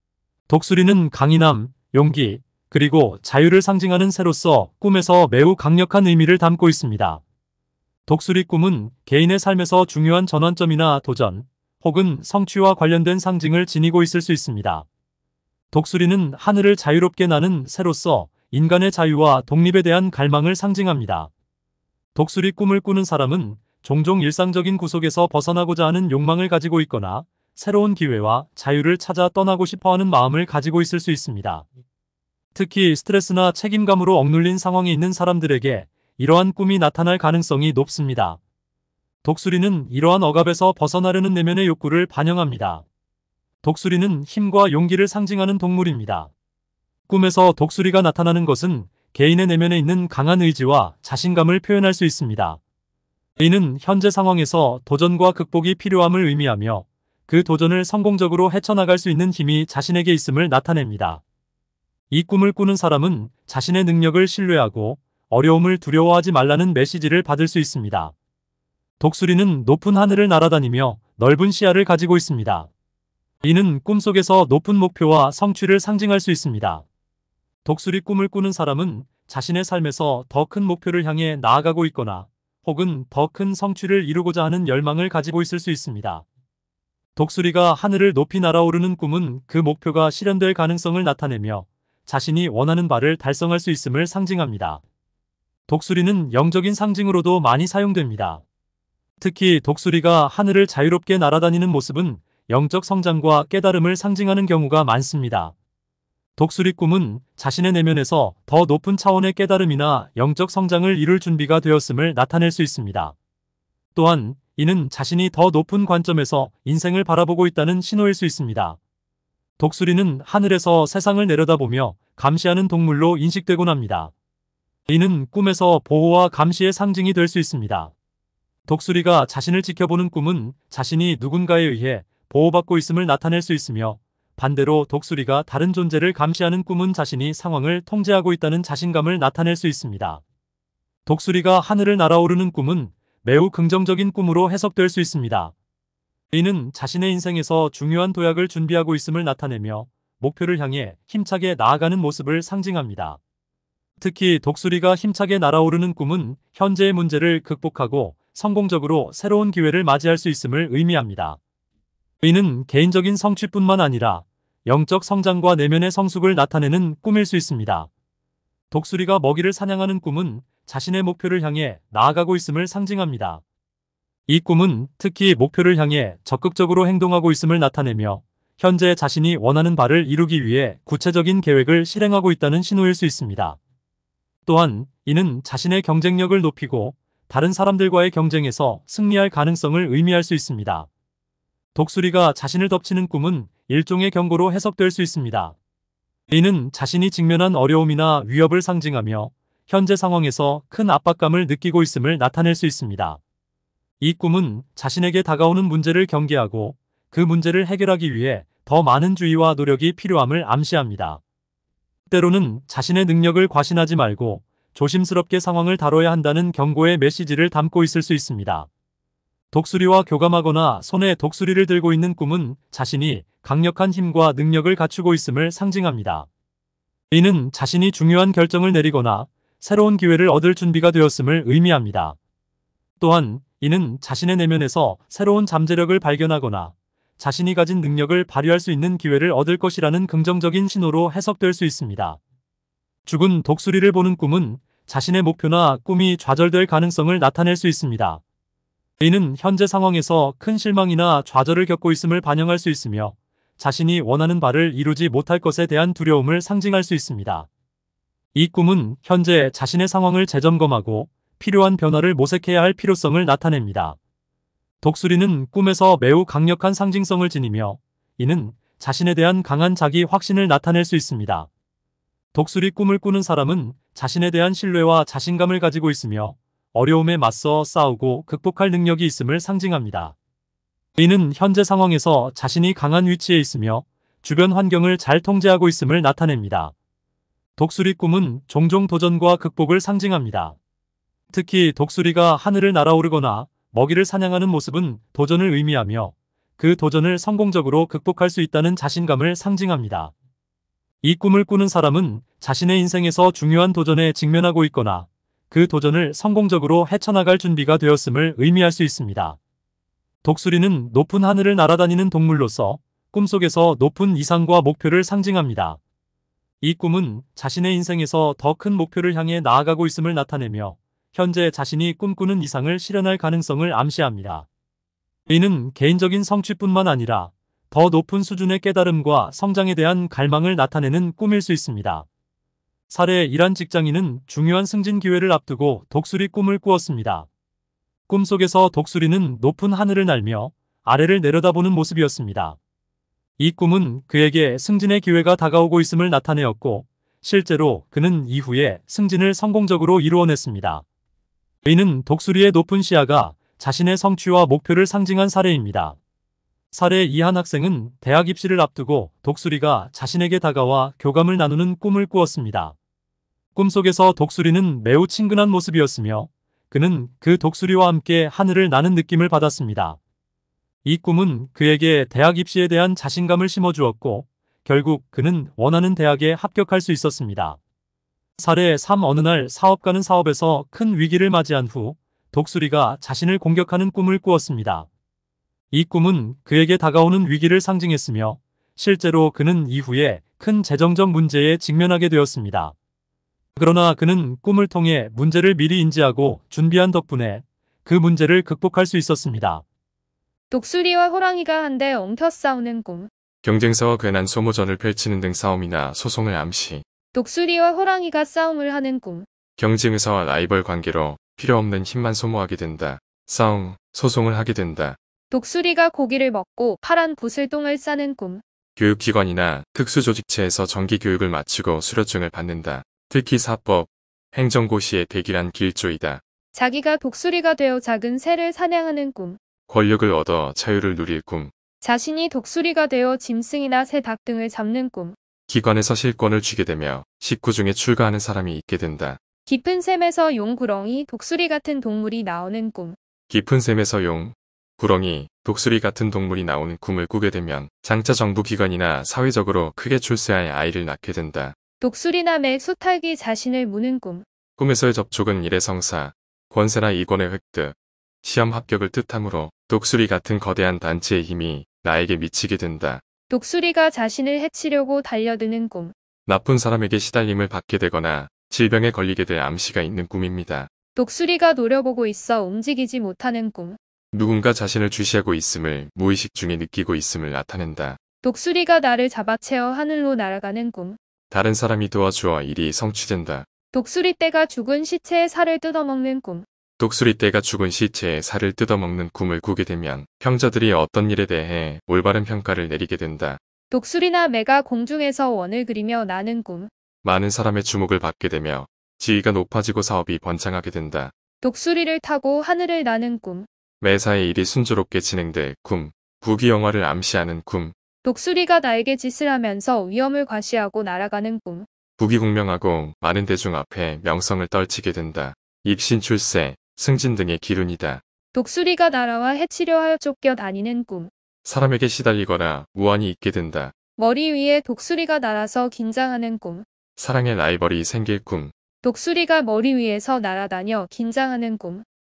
독수리는 강인함, 용기, 그리고 자유를 상징하는 새로서 꿈에서 매우 강력한 의미를 담고 있습니다. 독수리 꿈은 개인의 삶에서 중요한 전환점이나 도전, 혹은 성취와 관련된 상징을 지니고 있을 수 있습니다. 독수리는 하늘을 자유롭게 나는 새로서 인간의 자유와 독립에 대한 갈망을 상징합니다. 독수리 꿈을 꾸는 사람은 종종 일상적인 구속에서 벗어나고자 하는 욕망을 가지고 있거나 새로운 기회와 자유를 찾아 떠나고 싶어하는 마음을 가지고 있을 수 있습니다. 특히 스트레스나 책임감으로 억눌린 상황에 있는 사람들에게 이러한 꿈이 나타날 가능성이 높습니다. 독수리는 이러한 억압에서 벗어나려는 내면의 욕구를 반영합니다. 독수리는 힘과 용기를 상징하는 동물입니다. 꿈에서 독수리가 나타나는 것은 개인의 내면에 있는 강한 의지와 자신감을 표현할 수 있습니다. 이는 현재 상황에서 도전과 극복이 필요함을 의미하며 그 도전을 성공적으로 헤쳐나갈 수 있는 힘이 자신에게 있음을 나타냅니다. 이 꿈을 꾸는 사람은 자신의 능력을 신뢰하고 어려움을 두려워하지 말라는 메시지를 받을 수 있습니다. 독수리는 높은 하늘을 날아다니며 넓은 시야를 가지고 있습니다. 이는 꿈속에서 높은 목표와 성취를 상징할 수 있습니다. 독수리 꿈을 꾸는 사람은 자신의 삶에서 더 큰 목표를 향해 나아가고 있거나 혹은 더 큰 성취를 이루고자 하는 열망을 가지고 있을 수 있습니다. 독수리가 하늘을 높이 날아오르는 꿈은 그 목표가 실현될 가능성을 나타내며 자신이 원하는 바를 달성할 수 있음을 상징합니다. 독수리는 영적인 상징으로도 많이 사용됩니다. 특히 독수리가 하늘을 자유롭게 날아다니는 모습은 영적 성장과 깨달음을 상징하는 경우가 많습니다. 독수리 꿈은 자신의 내면에서 더 높은 차원의 깨달음이나 영적 성장을 이룰 준비가 되었음을 나타낼 수 있습니다. 또한 이는 자신이 더 높은 관점에서 인생을 바라보고 있다는 신호일 수 있습니다. 독수리는 하늘에서 세상을 내려다보며 감시하는 동물로 인식되곤 합니다. 이는 꿈에서 보호와 감시의 상징이 될 수 있습니다. 독수리가 자신을 지켜보는 꿈은 자신이 누군가에 의해 보호받고 있음을 나타낼 수 있으며 반대로 독수리가 다른 존재를 감시하는 꿈은 자신이 상황을 통제하고 있다는 자신감을 나타낼 수 있습니다. 독수리가 하늘을 날아오르는 꿈은 매우 긍정적인 꿈으로 해석될 수 있습니다. 이는 자신의 인생에서 중요한 도약을 준비하고 있음을 나타내며 목표를 향해 힘차게 나아가는 모습을 상징합니다. 특히 독수리가 힘차게 날아오르는 꿈은 현재의 문제를 극복하고 성공적으로 새로운 기회를 맞이할 수 있음을 의미합니다. 이는 개인적인 성취뿐만 아니라 영적 성장과 내면의 성숙을 나타내는 꿈일 수 있습니다. 독수리가 먹이를 사냥하는 꿈은 자신의 목표를 향해 나아가고 있음을 상징합니다. 이 꿈은 특히 목표를 향해 적극적으로 행동하고 있음을 나타내며 현재 자신이 원하는 바를 이루기 위해 구체적인 계획을 실행하고 있다는 신호일 수 있습니다. 또한 이는 자신의 경쟁력을 높이고 다른 사람들과의 경쟁에서 승리할 가능성을 의미할 수 있습니다. 독수리가 자신을 덮치는 꿈은 일종의 경고로 해석될 수 있습니다. 이는 자신이 직면한 어려움이나 위협을 상징하며 현재 상황에서 큰 압박감을 느끼고 있음을 나타낼 수 있습니다. 이 꿈은 자신에게 다가오는 문제를 경계하고 그 문제를 해결하기 위해 더 많은 주의와 노력이 필요함을 암시합니다. 때로는 자신의 능력을 과신하지 말고 조심스럽게 상황을 다뤄야 한다는 경고의 메시지를 담고 있을 수 있습니다. 독수리와 교감하거나 손에 독수리를 들고 있는 꿈은 자신이 강력한 힘과 능력을 갖추고 있음을 상징합니다. 이는 자신이 중요한 결정을 내리거나 새로운 기회를 얻을 준비가 되었음을 의미합니다. 또한 이는 자신의 내면에서 새로운 잠재력을 발견하거나 자신이 가진 능력을 발휘할 수 있는 기회를 얻을 것이라는 긍정적인 신호로 해석될 수 있습니다. 죽은 독수리를 보는 꿈은 자신의 목표나 꿈이 좌절될 가능성을 나타낼 수 있습니다. 이는 현재 상황에서 큰 실망이나 좌절을 겪고 있음을 반영할 수 있으며 자신이 원하는 바를 이루지 못할 것에 대한 두려움을 상징할 수 있습니다. 이 꿈은 현재 자신의 상황을 재점검하고 필요한 변화를 모색해야 할 필요성을 나타냅니다. 독수리는 꿈에서 매우 강력한 상징성을 지니며 이는 자신에 대한 강한 자기 확신을 나타낼 수 있습니다. 독수리 꿈을 꾸는 사람은 자신에 대한 신뢰와 자신감을 가지고 있으며 어려움에 맞서 싸우고 극복할 능력이 있음을 상징합니다. 이는 현재 상황에서 자신이 강한 위치에 있으며 주변 환경을 잘 통제하고 있음을 나타냅니다. 독수리 꿈은 종종 도전과 극복을 상징합니다. 특히 독수리가 하늘을 날아오르거나 먹이를 사냥하는 모습은 도전을 의미하며 그 도전을 성공적으로 극복할 수 있다는 자신감을 상징합니다. 이 꿈을 꾸는 사람은 자신의 인생에서 중요한 도전에 직면하고 있거나 그 도전을 성공적으로 헤쳐나갈 준비가 되었음을 의미할 수 있습니다. 독수리는 높은 하늘을 날아다니는 동물로서 꿈속에서 높은 이상과 목표를 상징합니다. 이 꿈은 자신의 인생에서 더 큰 목표를 향해 나아가고 있음을 나타내며 현재 자신이 꿈꾸는 이상을 실현할 가능성을 암시합니다. 이는 개인적인 성취뿐만 아니라 더 높은 수준의 깨달음과 성장에 대한 갈망을 나타내는 꿈일 수 있습니다. 사례 이란 직장인은 중요한 승진 기회를 앞두고 독수리 꿈을 꾸었습니다. 꿈속에서 독수리는 높은 하늘을 날며 아래를 내려다보는 모습이었습니다. 이 꿈은 그에게 승진의 기회가 다가오고 있음을 나타내었고 실제로 그는 이후에 승진을 성공적으로 이루어냈습니다. 이는 독수리의 높은 시야가 자신의 성취와 목표를 상징한 사례입니다. 사례 이한 학생은 대학 입시를 앞두고 독수리가 자신에게 다가와 교감을 나누는 꿈을 꾸었습니다. 꿈속에서 독수리는 매우 친근한 모습이었으며 그는 그 독수리와 함께 하늘을 나는 느낌을 받았습니다. 이 꿈은 그에게 대학 입시에 대한 자신감을 심어주었고 결국 그는 원하는 대학에 합격할 수 있었습니다. 사례 3 어느 날 사업가는 사업에서 큰 위기를 맞이한 후 독수리가 자신을 공격하는 꿈을 꾸었습니다. 이 꿈은 그에게 다가오는 위기를 상징했으며 실제로 그는 이후에 큰 재정적 문제에 직면하게 되었습니다. 그러나 그는 꿈을 통해 문제를 미리 인지하고 준비한 덕분에 그 문제를 극복할 수 있었습니다. 독수리와 호랑이가 한데 엉켜 싸우는 꿈. 경쟁사와 괜한 소모전을 펼치는 등 싸움이나 소송을 암시. 독수리와 호랑이가 싸움을 하는 꿈. 경쟁의사와 라이벌 관계로 필요 없는 힘만 소모하게 된다. 싸움, 소송을 하게 된다. 독수리가 고기를 먹고 파란 부슬동을 싸는 꿈. 교육기관이나 특수조직체에서 정기 교육을 마치고 수료증을 받는다. 특히 사법, 행정고시의 대기란 길조이다. 자기가 독수리가 되어 작은 새를 사냥하는 꿈. 권력을 얻어 자유를 누릴 꿈. 자신이 독수리가 되어 짐승이나 새, 닭 등을 잡는 꿈. 기관에서 실권을 쥐게 되며 식구 중에 출가하는 사람이 있게 된다. 깊은 샘에서 용 구렁이, 독수리 같은 동물이 나오는 꿈. 깊은 샘에서 용, 구렁이, 독수리 같은 동물이 나오는 꿈을 꾸게 되면 장차 정부 기관이나 사회적으로 크게 출세할 아이를 낳게 된다. 독수리나 매, 수탉이 자신을 무는 꿈. 꿈에서의 접촉은 일의 성사, 권세나 이권의 획득, 시험 합격을 뜻하므로 독수리 같은 거대한 단체의 힘이 나에게 미치게 된다. 독수리가 자신을 해치려고 달려드는 꿈. 나쁜 사람에게 시달림을 받게 되거나 질병에 걸리게 될 암시가 있는 꿈입니다. 독수리가 노려보고 있어 움직이지 못하는 꿈. 누군가 자신을 주시하고 있음을 무의식 중에 느끼고 있음을 나타낸다. 독수리가 나를 잡아채어 하늘로 날아가는 꿈. 다른 사람이 도와주어 일이 성취된다. 독수리 떼가 죽은 시체의 살을 뜯어먹는 꿈. 독수리 떼가 죽은 시체에 살을 뜯어먹는 꿈을 꾸게 되면 평자들이 어떤 일에 대해 올바른 평가를 내리게 된다. 독수리나 매가 공중에서 원을 그리며 나는 꿈. 많은 사람의 주목을 받게 되며 지위가 높아지고 사업이 번창하게 된다. 독수리를 타고 하늘을 나는 꿈. 매사의 일이 순조롭게 진행될 꿈, 부귀 영화를 암시하는 꿈, 독수리가 나에게 짓을 하면서 위험을 과시하고 날아가는 꿈. 부귀공명하고 많은 대중 앞에 명성을 떨치게 된다. 입신 출세, 승진 등의 기운이다. 독수리가 날아와 해치려 하여 쫓겨 다니는 꿈. 사람에게 시달리거나 무한히 있게 된다. 머리 위에 독수리가 날아서 긴장하는 꿈. 사랑의 라이벌이 생길 꿈, 독수리가 머리 위에서 날아다녀 긴장하는 꿈.